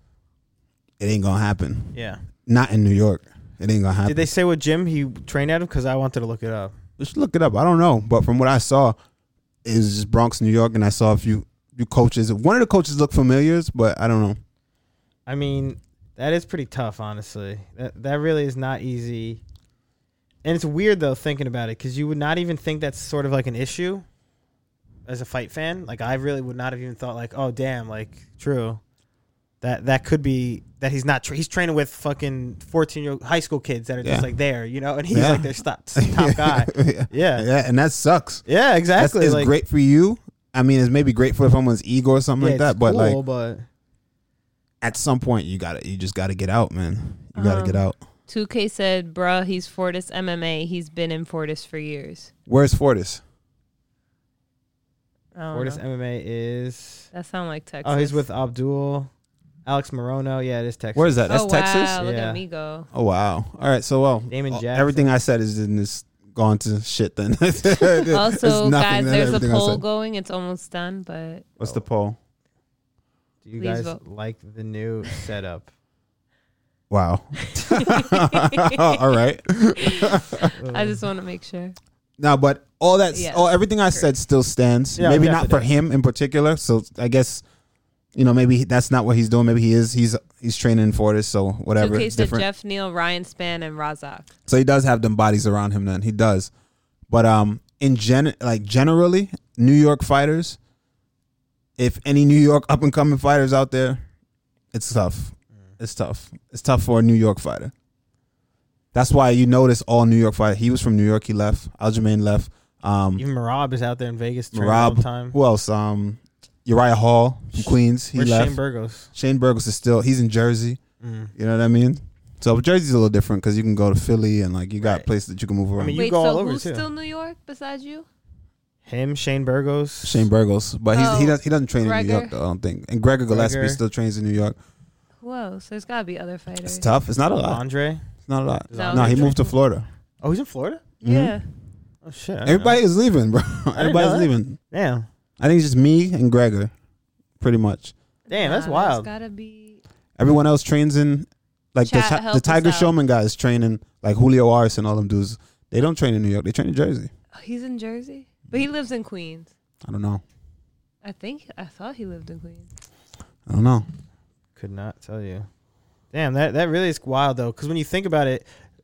it ain't gonna happen Yeah. not in New York. It ain't gonna happen. Did they say what gym he trained at? Because I wanted to look it up. Just look it up. I don't know, but from what I saw, it was just Bronx, New York, and I saw a few few coaches. One of the coaches looked familiars, but I don't know. I mean, that is pretty tough, honestly. That that really is not easy. And it's weird though thinking about it because you would not even think that's sort of like an issue as a fight fan. Like I really would not have even thought like, oh damn, like true. That that could be that he's not tra- he's training with fucking fourteen year old high school kids that are Yeah. just like there, you know, and he's Yeah. like their top top guy. yeah. Yeah, yeah, yeah, and that sucks. That's exactly. it's like, great for you. I mean, it's maybe great for someone's ego or something yeah, like that. it's But cool, like, but at some point, you got to You just got to get out, man. You got to Um, get out. 2K said, bruh, he's Fortis MMA. He's been in Fortis for years. Where's Fortis? I don't Fortis know. MMA is That sound like Texas. Oh, he's with Abdul, Alex Morono. Yeah, it is Texas. Where's that? That's oh, Texas. Wow, look Yeah. at me go. Oh wow. All right. So well, Damon all- Jackson. everything I said is in this gone to shit. Then There's Also, nothing guys, in there's a everything I poll said. going. It's almost done, but What's the poll? Do you Please guys vote. like the new setup? Wow. all right. I just want to make sure. Now, but all that, Yeah. all everything I said still stands. Yeah, maybe yeah, not it for does. him in particular. So I guess, you know, maybe he- that's not what he's doing. Maybe he is. He's he's training for this. So whatever. 2K It's said different. Jeff Neal, Ryan Span, and Razak. So he does have them bodies around him. Then he does. But um, in gen like generally, New York fighters. If any New York up and coming fighters out there, it's tough. Mm. It's tough. It's tough for a New York fighter. That's why you notice all New York fighter. He was from New York. He left. Aljamain left. Um, Even Marab is out there in Vegas training all Rob. the time. Who else? Um, Uriah Hall from Queens. He Where's left. Shane Burgos? Shane Burgos is still. He's in Jersey. Mm. You know what I mean? So Jersey's a little different because you can go to Philly and like you got Right. places that you can move around. mean, You Wait, go so all over, who's too. still New York besides you? Him, Shane Burgos. Shane Burgos, but he's, he Oh, doesn't he doesn't train in New Gregor. York. Though, I don't think. And Gregor Gillespie Gregor. still trains in New York. Who else? There's got to be other fighters. It's tough. It's not a lot. Andre. It's not a lot. No, No, he Andre. moved to Florida. Oh, he's in Florida. Mhm. Yeah. Oh shit. I didn't know. Everybody is leaving, bro. Everybody's that. leaving. Damn. I think it's just me and Gregor, pretty much. Damn, that's Nah, wild. There's got to be. Everyone else trains in like the, Chat, ti- help the us Tiger out. Showman guys training like Julio Arce and all them dudes. They don't train in New York. They train in Jersey. Oh, he's in Jersey, but he lives in Queens. I don't know. I think I thought he lived in Queens. I don't know. Could not tell you. Damn, that that really is wild though, because when you think about it,